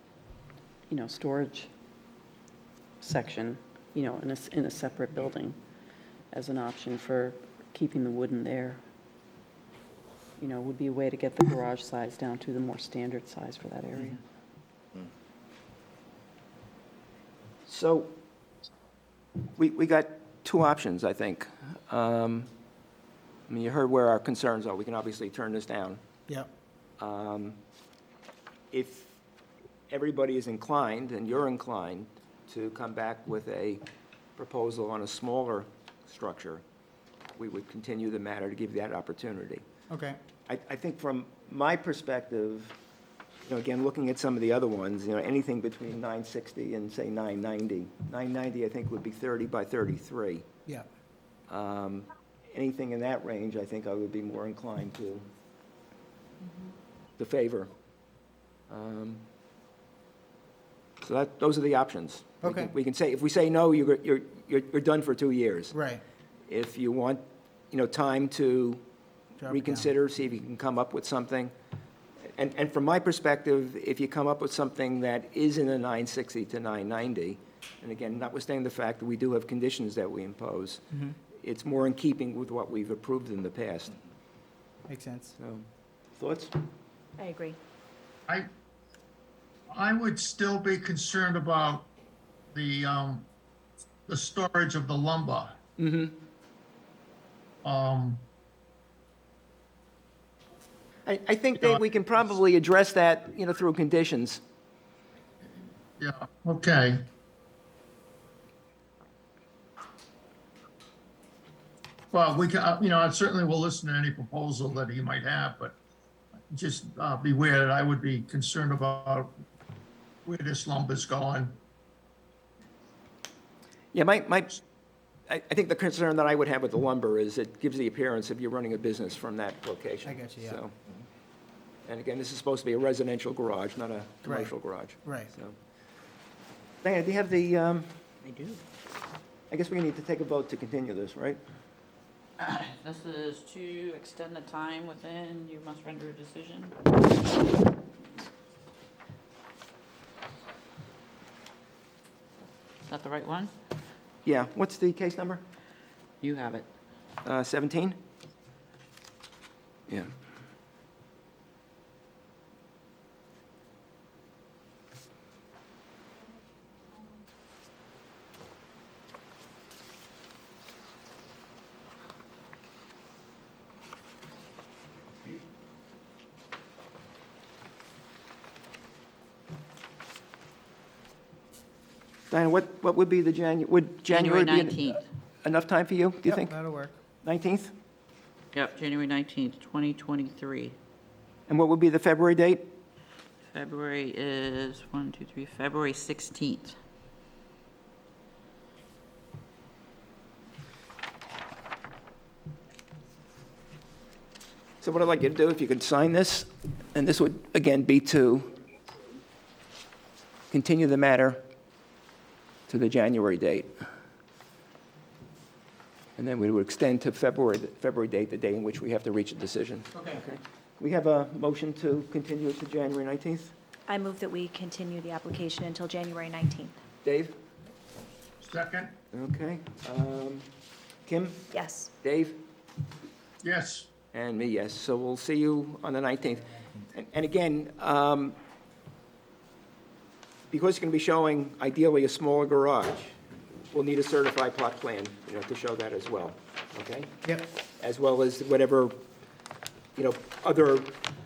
you know, storage section, you know, in a, s- in a separate building as an option for keeping the wood in there. You know, would be a way to get the garage size down to the more standard size for that area. So we, we got two options, I think. Um, I mean, you heard where our concerns are. We can obviously turn this down. Yep. Um, If everybody is inclined, and you're inclined, to come back with a proposal on a smaller structure, we would continue the matter to give you that opportunity. Okay. I, I think from my perspective, you know, again, looking at some of the other ones, you know, anything between 960 and, say, 990. 990, I think, would be 30 by 33. Yeah. Um, Anything in that range, I think I would be more inclined to, to favor. Um, So that, those are the options. We can- Okay. We can say, if we say no, you're, you're, you're you're done for two years. Right. If you want, you know, time to Drop it down. reconsider, see if you can come up with something. And, and from my perspective, if you come up with something that is in the 960 to 990, and again, notwithstanding the fact that we do have conditions that we impose, Mhm. it's more in keeping with what we've approved in the past. Makes sense. So, thoughts? I agree. I, I would still be concerned about the, um, the storage of the lumber. Mm-hmm. Um, I, I think that we can probably address that, you know, through conditions. yeah, okay. Well, we can, uh, you know, I certainly will listen to any proposal that he might have, but just uh, beware that I would be concerned about where this lumber's going. Yeah, my, my, I, I think the concern that I would have with the lumber is it gives the appearance of you're running a business from that location. I got you, yeah. So- And again, this is supposed to be a residential garage, not a commercial garage. Right. So, Diana, do you have the, um, I do. I guess we need to take a vote to continue this, right? This is to extend the time within, you must render a decision. Is that the right one? Yeah, what's the case number? You have it. Uh, 17? Yeah. Diana, what, what would be the Janu, would January January be? an- 19th. Enough time for you, do you Yep, think? That'll work. 19th? Yep, January 19th, 2023. And what would be the February date? February is, one, two, three, February 16th. So what I'd like you to do, if you could sign this, and this would, again, be to continue the matter to the January date. And then we would extend to February, February date, the day in which we have to reach a decision. Okay. We have a motion to continue to January 19th? I move that we continue the application until January 19th. Dave? Second, Okay. Um, Kim? Yes. Dave? yes. And me, yes. So we'll see you on the 19th. And- And again, um, because it's going to be showing ideally a smaller garage, we'll need a certified plot plan, you know, to show that as well, okay? Yep. As well as whatever, you know, other